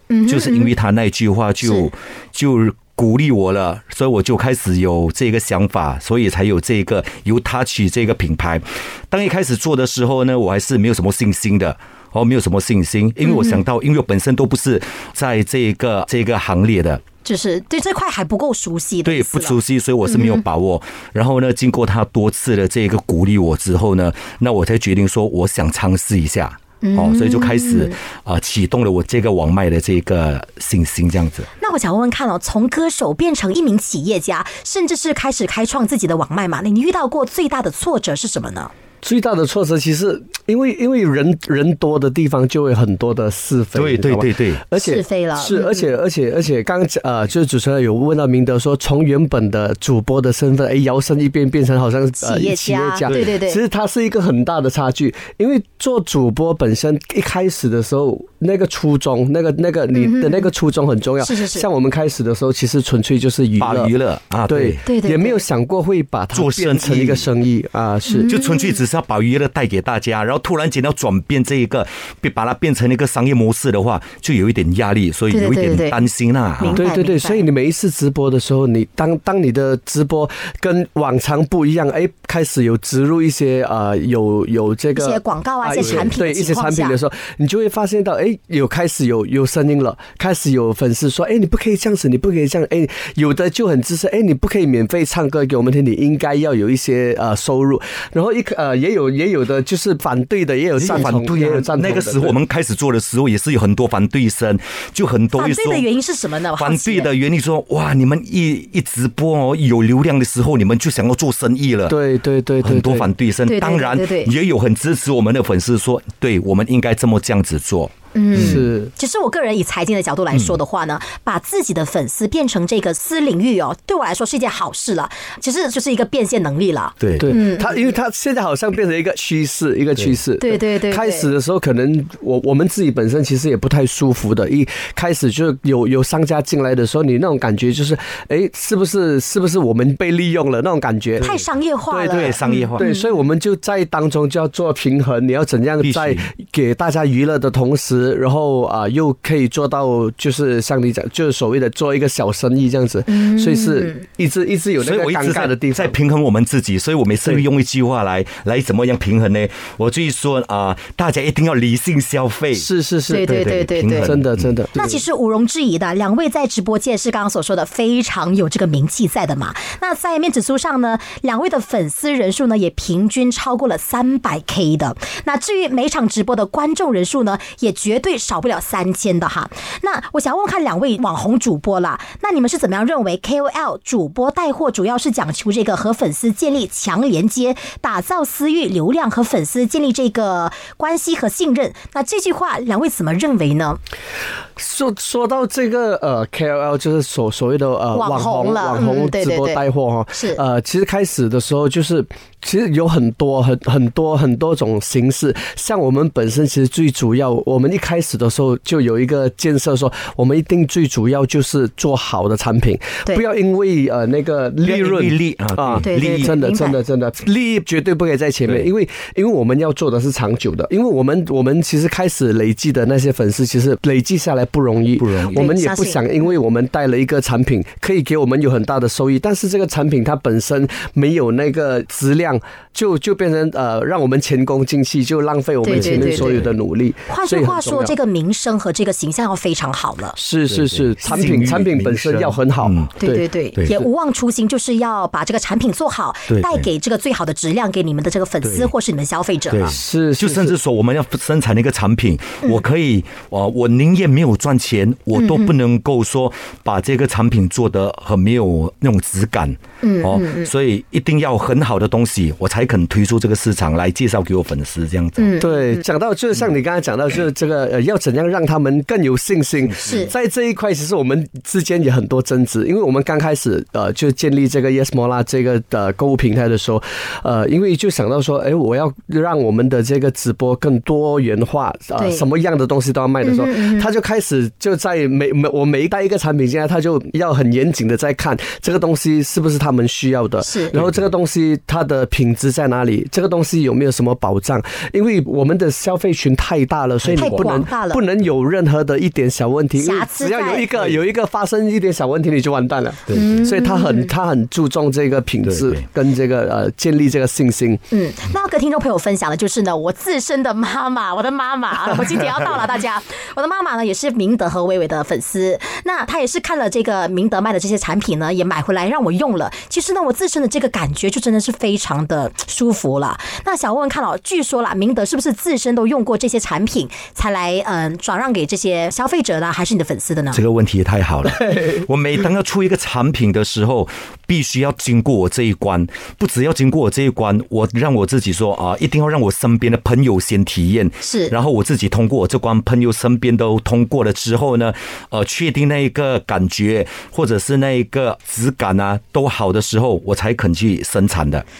就是因为他那句话就是就鼓励我了，所以我就开始有这个想法，所以才有这个由他取这个品牌。当一开始做的时候呢，我还是没有什么信心的。哦，没有什么信心，因为我想到，因为我本身都不是在这个这个行列的，就是对这块还不够熟悉的对意思不了，熟悉，所以我是没有把握。然后呢，经过他多次的这个鼓励我之后呢，那我才决定说，我想尝试一下。哦，所以就开始啊、呃启动了我这个网卖的这个信心，这样子。那我想问问看哦，从歌手变成一名企业家，甚至是开始开创自己的网卖嘛，那你遇到过最大的挫折是什么呢？最大的挫折其实，因为因为人人多的地方就会很多的是非，对你知道吗对对对而且是非了是嗯而且而且而且刚刚呃，就是主持人有问到明德说，从原本的主播的身份，哎，摇身一变变成好像呃企业家企业家，对对对其实它是一个很大的差距，因为做主播本身一开始的时候，那个初衷，那个那个你的那个初衷很重要，嗯是是是像我们开始的时候，其实纯粹就是娱把乐娱乐啊，对对对也没有想过会把它做变成生意一个生意啊，是。就纯粹只是要把娱乐带给大家，然后突然间要转变这一个，被把它变成一个商业模式的话，就有一点压力，所以对对有一对对点对担心啦、啊明白对对对，明白所以你每一次直播的时候，你当当你的直播跟往常不一样，哎，开始有植入一些呃有有这个一些广告啊一些有产品的对一情些况产品下的时候，你就会发现到，哎，有开始有有声音了，开始有粉丝说，哎，你不可以这样子，你不可以这样，哎，有的就很支持，哎，你不可以免费唱歌给我们听，你应该要有一些呃收入，然后一呃也有也有的就是反对的，也有赞反同，对也有啊赞，同的那个时候对我们开始做的时候，也是有很多反对声，就很多反会对说的原因是什么呢？我好反奇对的原因说，哇，你们一一直播哦，有流量的时候，你们就想要做生意了。对对对对很多对反对声，对对当然对对对也有很支持我们的粉丝说，对我们应该这么这样子做。是。其实我个人以财经的角度来说的话呢，嗯把自己的粉丝变成这个私领域哦，对我来说是一件好事了，其实就是一个变现能力了。对对，它因为它现在好像变成一个趋势，一个趋势。嗯对对对对开始的时候，可能我我们自己本身其实也不太舒服的，一开始就有有商家进来的时候，你那种感觉就是，哎，是不是是不是我们被利用了那种感觉？嗯太商业化了，对对商业化。对，所以我们就在当中就要做平衡，你要怎样必须在给大家娱乐的同时，时，然后啊、又可以做到就是像你讲，就是所谓的做一个小生意这样子，嗯所以是一直一直有那所以个我一尴直尬在的地在方。平衡我们自己，所以我每次会用一句话来来怎么样平衡呢？我就说啊、大家一定要理性消费，是是是，对对对对平衡嗯真的真的。那其实毋庸置疑的，两位在直播界是刚刚所说的非常有这个名气在的嘛。那在面指数上呢，两位的粉丝人数呢也平均超过了三百 K 的。那至于每场直播的观众人数呢，也绝对少不了三千的哈。那我想问问看两位网红主播啦，那你们是怎么样认为 KOL 主播带货主要是讲求这个和粉丝建立强连接，打造私域流量和粉丝建立这个关系和信任？那这句话两位怎么认为呢？说说到这个呃 KOL 就是所所谓的呃网网红红了网嗯红对直播对对带货哈，是呃其实开始的时候就是其实有很多很很多很多种形式，像我们本身其实最主要，我们一开始的时候就有一个建设说，我们一定最主要就是做好的产品，对不要因为呃那个利润利利啊，对对利益真的，明白真的，真的，利益绝对不可以在前面，对因为因为我们要做的是长久的，因为我们我们其实开始累积的那些粉丝，其实累积下来不容易，不容易我们对也相不信想，因为我们带了一个产品，可以给我们有很大的收益，但是这个产品它本身没有那个质量，就就变成呃，让我们前功尽弃，就浪费我对们对前面对所有的努力。换所句以很话重说，要这个名声和这个形象要非常好了。是是是，产信品誉产品本身名声要很好嗯，对对对也无忘初心，就是要把这个产品做好对，对带给这个最好的质量给你们的这个粉丝对或是你们消费者对了。是就是甚至说我们要生产的一个产品，我可以，嗯我我宁愿没有赚钱，我都不能够说把这个产品做得很没有那种质感，嗯哦，所以一定要很好的东西，我才肯推出这个市场来介绍给我粉丝这样子。嗯对，讲到就是像你刚才讲到，就是这个呃，要怎样让他们更有信心？是在这一块，其实我们之间也很多争执，因为我们刚开始呃，就建立这个 Yes Mola 这个呃购物平台的时候，呃，因为就想到说，哎，我要让我们的这个直播更多元化，对嗯呃，什么样的东西都要卖的时候，他就开始就在每每我每带一个产品进来，他就要很严谨的在看这个东西是不是他们需要的，是然后这个东西它的品质在哪里？这个东西有没有什么保障？因为我们的消费群太大了，所以太你不广能大了不能有任何的一点小问题，因为瑕疵只要在有一个有一个发生一点小问题，你就完蛋了。嗯对，所以他很他很注重这个品对质对跟这个呃建立这个信心。嗯，那要跟听众朋友分享的就是呢，我自身的妈妈， 我的妈妈啊，我今天要到了，大家， 我的妈妈呢也是明德和薇薇的粉丝，那她也是看了这个明德卖的这些产品呢，也买回来让我用了。其实呢，我自身的这个感觉就真的是非常的舒服了。那想问问看哦，据说啦，明德是不是自身都用过这些产品才来嗯转让给这些消费者呢，还是你的粉丝的呢？ 这个问题也太好了。我每当要出一个产品的时候，必须要经过我这一关，不只要经过我这一关，我让我自己说啊，一定要让我身边的朋友先体验，是然后我自己通过我这关，朋友身边都通过了之后呢，呃，确定那一个感觉或者是那一个质感啊都好的时候，我才肯去生产的。